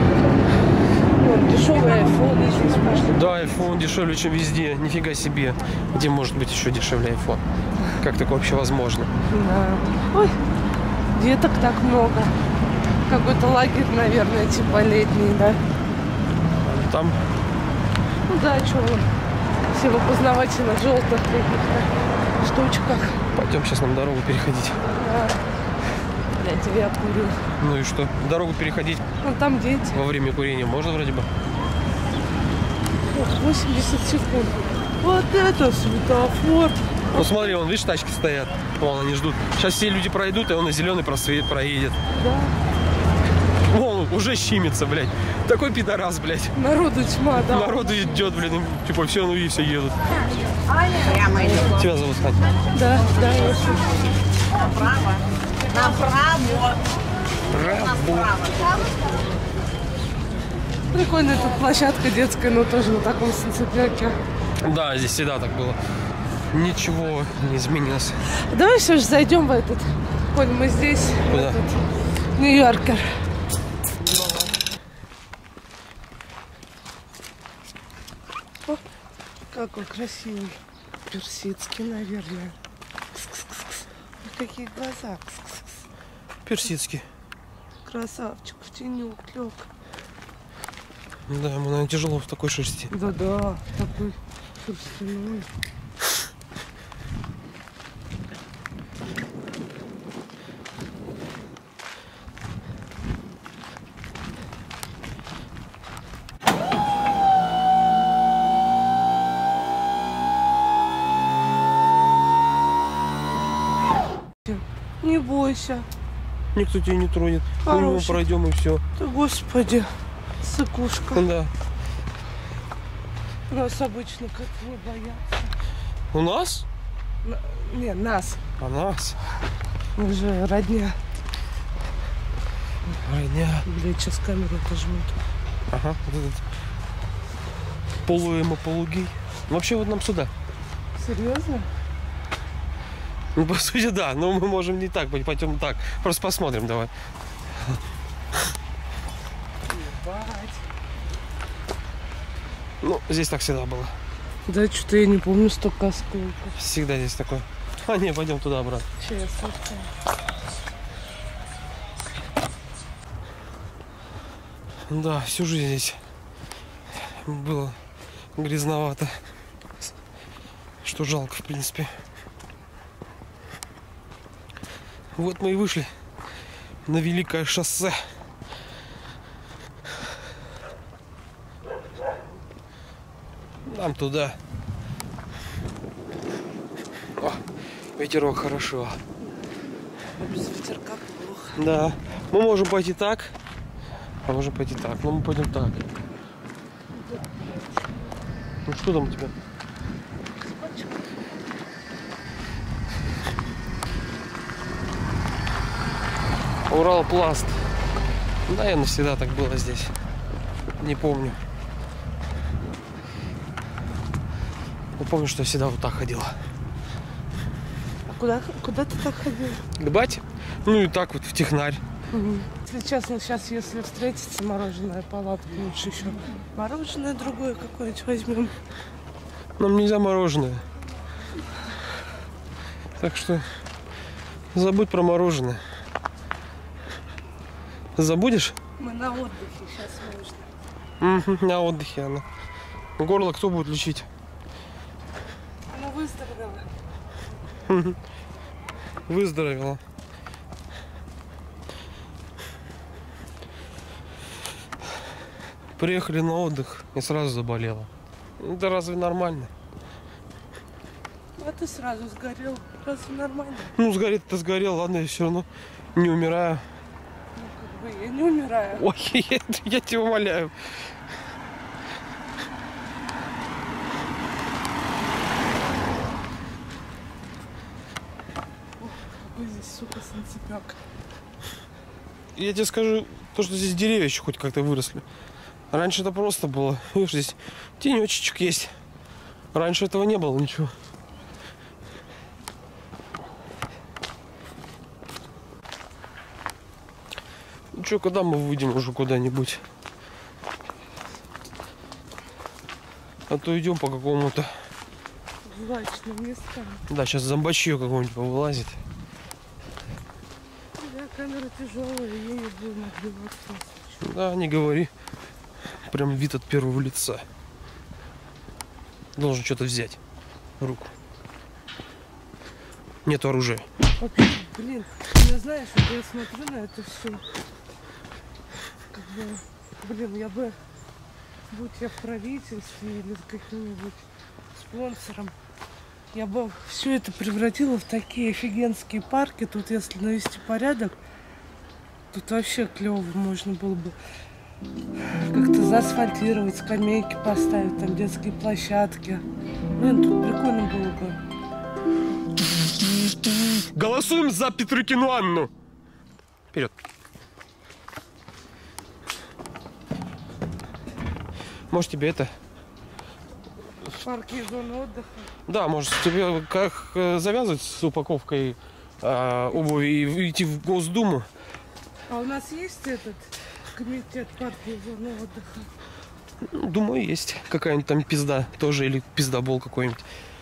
Дешевый айфон. Да, iPhone дешевле, чем везде. Нифига себе. Где может быть еще дешевле iPhone? Как такое вообще возможно? Да. Ой, деток так много. Какой-то лагерь, наверное, типа летний, да? Там Ну да, что вы. Все в опознавательных желтых каких-то штучках. пойдем сейчас нам дорогу переходить. Да. Я тебя курю. Ну и что? Дорогу переходить Ну там дети. во время курения можно вроде бы? Ох, 80 секунд. Вот это светофор. Ну смотри, вон, видишь, тачки стоят. Вон, они ждут. Сейчас все люди пройдут, и он на зеленый просвет проедет. Да. Уже щимится, блядь. Такой пидорас, блядь. Народу тьма, да. Народу идет, блин, им, типа, все, ну и все едут. Прямо идет Тебя зовут Хань? Да, да, я направо. Направо. Браво. Прикольная тут площадка детская, но тоже на таком санцепёке. Да, здесь всегда так было. Ничего не изменилось. Давай все же зайдем в этот. Коль мы здесь. Куда? Нью-Йоркер. О, какой красивый. Персидский, наверное. Кс-кс-кс-кс. Ой, какие глаза. Кс-кс-кс. Персидский. Красавчик, в тенек лег. Да, ему, наверное, тяжело в такой шерсти. Да-да, такой шерстяной. Бойся. Никто тебя не тронет. Мы Хороший. пройдем и все. Ты, господи, сыкушка. Да. Нас обычно как не боятся. У нас? На- Не, нас. А нас? Мы же родня. Родня. Блядь, сейчас камеру отожмут. Ага, вот этот полуэмо, полугей. Вообще вот нам сюда. Серьезно? Ну, по сути, да, но мы можем не так, пойдем так. Просто посмотрим, давай. Ну, здесь так всегда было. Да, что-то я не помню столько осколков. Всегда здесь такое. А, не, пойдем туда, брат. Честно. Да, всю жизнь здесь было грязновато. Что жалко, в принципе. Вот мы и вышли на великое шоссе. Нам туда. О, ветерок хорошо. Без ветерка плохо. Да. Мы можем пойти так, а можем пойти так. Но мы пойдем так. Ну что там у тебя? Урал пласт. Наверное, всегда так было здесь. Не помню. Но помню, что я всегда вот так ходила. А куда, куда ты так ходил? К бате? Ну и так вот в технарь. Если честно, сейчас, если встретится мороженое палатка, лучше еще мороженое другое какое-нибудь возьмем. Нам нельзя мороженое. Так что забудь про мороженое. Забудешь? Мы на отдыхе сейчас можно. Мгм, на отдыхе она. Горло кто будет лечить? Она выздоровела. Выздоровела. Приехали на отдых и сразу заболела. Это разве нормально? А ты сразу сгорел. Разве нормально? Ну, сгорит-то сгорел, ладно, я все равно не умираю. Бы я не умираю. Ой, я, я тебя умоляю. Какой здесь, сука, санцепек. Я тебе скажу, то, что здесь деревья еще хоть как-то выросли. Раньше это просто было. Видишь, здесь тенечечек есть. Раньше этого не было ничего. Ну что, когда мы выйдем уже куда-нибудь? А то идем по какому-то... Злачным местам. Да, сейчас зомбачье какого-нибудь повылазит. Да, камера тяжелая, ею будем отбиваться. Да, не говори. Прям вид от первого лица. Должен что-то взять руку. Нет оружия. Блин, я знаешь, вот я смотрю на это все. Бы, блин, я бы, будь я в правительстве или с каким-нибудь спонсором, я бы все это превратила в такие офигенские парки. Тут, если навести порядок, тут вообще клево можно было бы как-то заасфальтировать, скамейки поставить, там детские площадки. Блин, тут прикольно было бы. Голосуем за Петрыкину Анну. Вперед. Может тебе это? Парки и зоны отдыха. Да, может тебе как э, завязывать с упаковкой э, обуви и идти в Госдуму? А у нас есть этот комитет парки и зоны отдыха? Ну, Думаю, есть какая-нибудь там пизда тоже или пиздобол какой-нибудь.